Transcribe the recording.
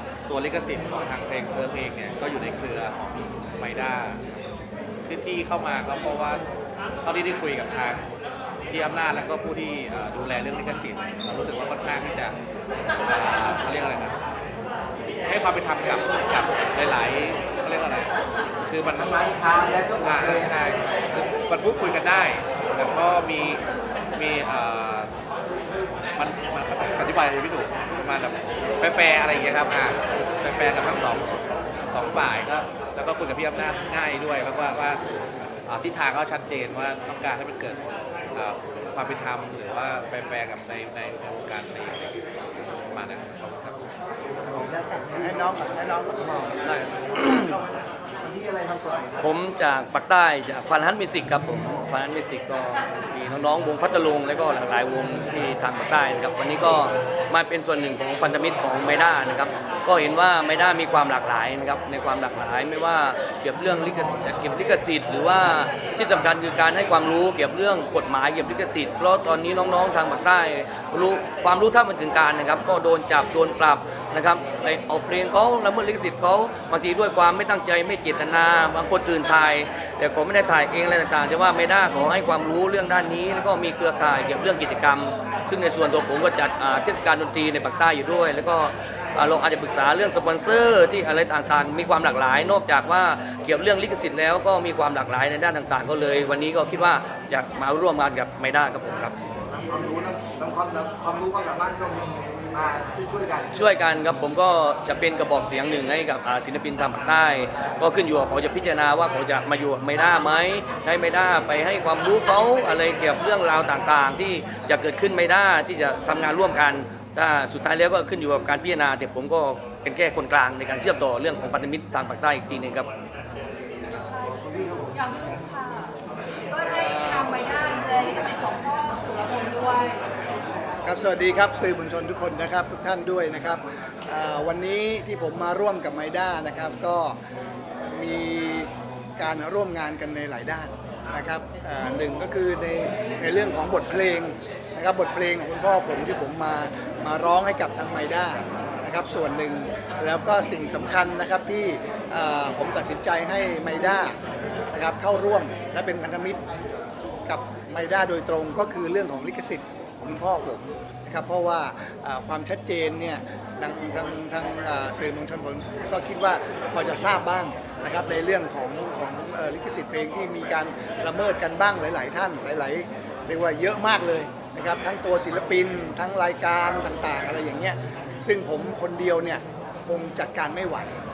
ตัวลิขสิทธิ์ของทางเพลงเซิร์ฟเองเนี่ยก็อยู่ในเครือของไมด้าที่ที่เข้ามาก็เพราะว่าเท่าที่ได้คุยกับทางพี่อำนาจแล้วก็ผู้ที่เอ่อดูแลเรื่องลิขสิทธิ์เนี่ยเรารู้สึกว่าค่อนข้างที่จะเอ่อเขาเรียกอะไรนะให้ความเป็นธรรมกับกับหลายๆเขาเรียกอะไร คือมันร้านค้าและเจ้าของอ่าเพลงใช่ใช่คือมันพูดคุยกันได้ แล้วก็มีมีเอ่อมันมันอธิบายไม่ถูกประมาณแบบแฟร์ๆอะไรอย่างเงี้ยครับอ่าคือแฟร์ๆกับทั้งสองสองฝ่ายก็แล้วก็คุยกับพี่อำนาจง่ายด้วย แล้วว่าว่าอ่าทิศทางก็ชัดเจนว่าต้องการให้มันเกิดอ่าความเป็นธรรมหรือว่าแฟร์ๆกับในในในวงการเพลงประมาณนั้นครับผมจะตัดให้น้องก่อนให้น้องก่อน ได้ มีอะไรทำส่วนไหนครับผมจากปากใต้จากพันฮันมิสิกครับผมพันฮันมิสิกก็มีน้องๆวงพัทลุงแล้วก็หลากหลายวงที่ทางปากใต้นะครับวันนี้ก็มาเป็นส่วนหนึ่งของพันธมิตรของไมด้านะครับก็เห็นว่าไมด้ามีความหลากหลายนะครับในความหลากหลายไม่ว่าเกี่ยวกับเรื่องลิขสิทธิ์เก็บลิขสิทธิ์หรือว่าที่สำคัญคือการให้ความรู้เกี่ยวกับเรื่องกฎหมายเกี่ยวกับลิขสิทธิ์เพราะตอนนี้น้องๆทางปากใต้ รู้ความรู้เท่ามันถึงการนะครับ ก็โดนจับโดนปรับนะครับไปเอาเพลงเขาละเมิดลิขสิทธิ์เขาบางทีด้วยความไม่ตั้งใจไม่เจตนาบางคนอื่นถ่าย แต่ผมไม่ได้ถ่ายเองอะไรต่างๆแต่ว่าไม่ได้ขอให้ความรู้เรื่องด้านนี้ แล้วก็มีเครือข่ายเกี่ยวกับเรื่องกิจกรรม ซึ่งในส่วนตัวผมก็จัดเทศกาลดนตรีในปากใต้อยู่ด้วย แล้วก็เราอาจจะปรึกษาเรื่องสปอนเซอร์ที่อะไรต่างๆ มีความหลากหลาย นอกจากว่าเกี่ยวกับเรื่องลิขสิทธิ์แล้วก็มีความหลากหลายในด้านต่างๆ ก็เลย วันนี้ก็คิดว่าอยากมาร่วมงานกับไม่ได้ครับผมครับ ความรู้นำนำความความรู้ความสามารถที่เรามีมาช่วยๆกัน ช่วยกันครับผมก็จะเป็นกระบอกเสียงหนึ่งให้กับอ่าศิลปินทางภาคใต้ ก็ขึ้นอยู่กับเขาจะพิจารณาว่าเขาจะมาอยู่กับไม่ได้ไหมได้ไม่ได้ไปให้ความรู้เขาอะไรเกี่ยวกับเรื่องราวต่างๆ ที่จะเกิดขึ้นไม่ได้ที่จะทำงานร่วมกันถ้าสุดท้ายแล้วก็ขึ้นอยู่กับการพิจารณา แต่ผมก็เป็นแค่คนกลางในการเชื่อมต่อเรื่องของพันธมิตรทางภาคใต้อีกทีหนึงครับ อย่างที่ค่ะ ก็ได้ทำไว้ได้เลยลิขสิทธิ์ของพ่อสุรพลด้วย ครับสวัสดีครับสื่อมวลชนทุกคนนะครับทุกท่านด้วยนะครับอ่าวันนี้ที่ผมมาร่วมกับไมด้านะครับก็มีการร่วมงานกันในหลายด้านนะครับอ่าหนึ่งก็คือในในเรื่องของบทเพลงนะครับบทเพลงของคุณพ่อผมที่ผมมามาร้องให้กับทางไมด้านะครับส่วนหนึ่งแล้วก็สิ่งสำคัญนะครับที่อ่าผมตัดสินใจให้ไมด้านะครับเข้าร่วมและเป็นพันธมิตร กับไมด้าโดยตรงก็คือเรื่องของลิขสิทธิ์ ของคุณพ่อผมนะครับเพราะว่าความชัดเจนเนี่ยทางทางทางสื่อมวลชนผมก็คิดว่าพอจะทราบบ้างนะครับในเรื่องของของลิขสิทธิ์เพลงที่มีการละเมิดกันบ้างหลาย ๆ ท่านหลายๆเรียกว่าเยอะมากเลยนะครับทั้งตัวศิลปินทั้งรายการต่างๆ อะไรอย่างเงี้ยซึ่งผมคนเดียวเนี่ยคงจัดการไม่ไหว